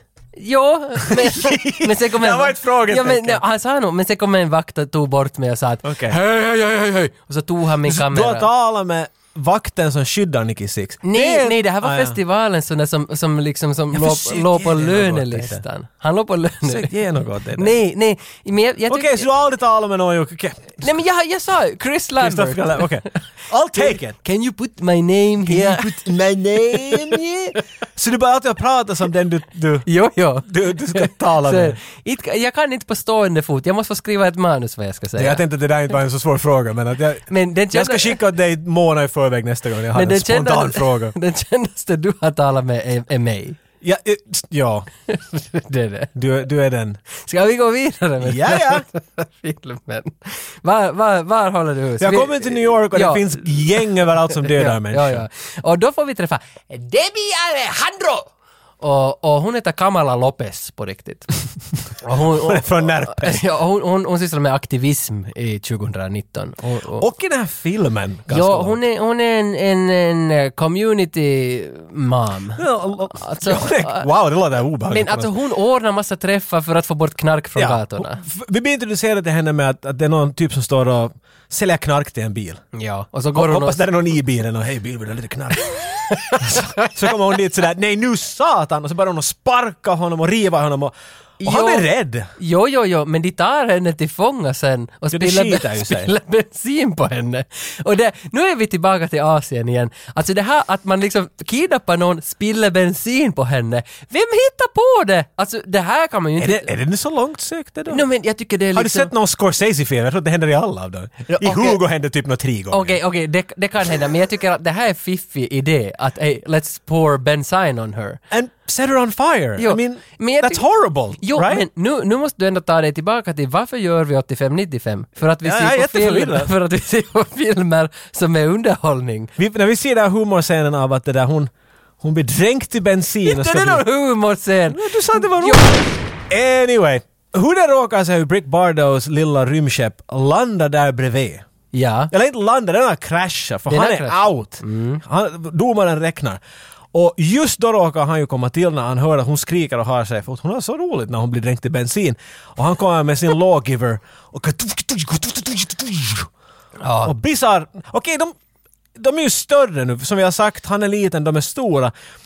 Ja, men, men sen kom Det en... var ett frågetecken. Ja, men, nej, han sa nog, men sen kom en vakt och tog bort mig och sa att Okej. hej, hej, hej, hej, hej, och så tog han min Du har kamera. talat med vakten som skyddar Nicky Six. Nej, nej, det här var Ah, ja. festivalen sån där som, som liksom som Jag låg, försöker låg på ge dig något, lönelistan. Han låg på Försök ge lönelistan. något åt det där. Nej, nej, men jag, jag Okej, tycker... så du har aldrig talat med någon Jocke? Okej. Nej men jag, jag sa ju, Chris Lambert. Kristoffer Kalle, Okej. I'll take it! Can you put my name here? my name Så du bara alltid har pratat som den du, du, Jo, jo. du, du ska tala Så, med? it, jag kan inte på stående fot, jag måste få skriva ett manus vad jag ska säga. Jag tänkte att det där inte var en så svår fråga men att jag, Men den jag ska kända- skicka åt dig en månad i förväg nästa gång jag har en spontan fråga. den kändaste du har talat med är, är mig. Ja, eh, ja Det är det. du, du är den. Ska vi gå vidare med Ja, ja. den här filmen? Var, var, var håller du hus? Jag Vi- kommer till New York och Ja. det finns gäng överallt som dödar ja, människor. ja, ja. Och då får vi träffa Debbie Alejandro! Och, och hon heter Kamala Lopez på riktigt. Och hon, Hon är från Närpe. Ja, hon, hon, hon sysslar med aktivism i 2019. Och, och, Och i den här filmen ganska ja, långt. hon är, hon är en, en, en eh, community mom. Ja, och- Alltså, wow, det låter obehagligt. Men alltså hon ordnar massa träffar för att få bort knark från gatorna. f- Vi blir introducerade till henne med att, att det är någon typ som står och säljer knark till en bil. Ja, och så går hon och... Hoppas det är någon i bilen och hej bil vill du ha lite knark? så, så kommer hon dit sådär, nej nu satan! Och så börjar hon att sparka honom och riva honom och, och han Ja. blir rädd! Jo, jo, jo, men de tar henne till fånga sen och Ja, det spiller, skitar ju sig. spiller bensin på henne. Och det, nu är vi tillbaka till Asien igen. Alltså det här att man liksom kidnappar någon, spiller bensin på henne. Vem hittar på det? Alltså det här kan man ju Är inte... det, är det så långt sökt det då? No, men jag tycker det är Har du liksom... sett någon Scorsese-film? Jag tror att det händer i alla av dem. Ja, I okej. Hugo händer typ något tre gånger. Okej, okej, det, det kan hända, men jag tycker att det här är fiffig idé. Att hey, let's pour bensin on her. And set her on fire! Jo, I mean, men jag that's tyck- horrible! Jo, right? men nu, nu måste du ändå ta dig tillbaka till varför gör vi 85-95? För att vi Ja, jag är ser på filmer, jätteförvirrad. för att vi ser på filmer som är underhållning. Vi, när vi ser den här humorscenen av att det där hon, hon blir dränkt i bensin och Inte ska det bli... någon humorscen! Du sa att det var Jo. roligt! Anyway. Hur det råkar sig hur Brick Bardos lilla rymdskepp landar där bredvid. Ja. Eller inte landar, den har kraschat för Den Mm. han har är kraschat. out. Han, domaren räknar. Och just då råkar han ju komma till när han hör att hon skriker och har sig för hon har så roligt när hon blir dränkt i bensin. Och han kommer med sin lawgiver och... ja. Och Bizarre, okej de, de är ju större nu, som vi har sagt, han är liten, de är stora.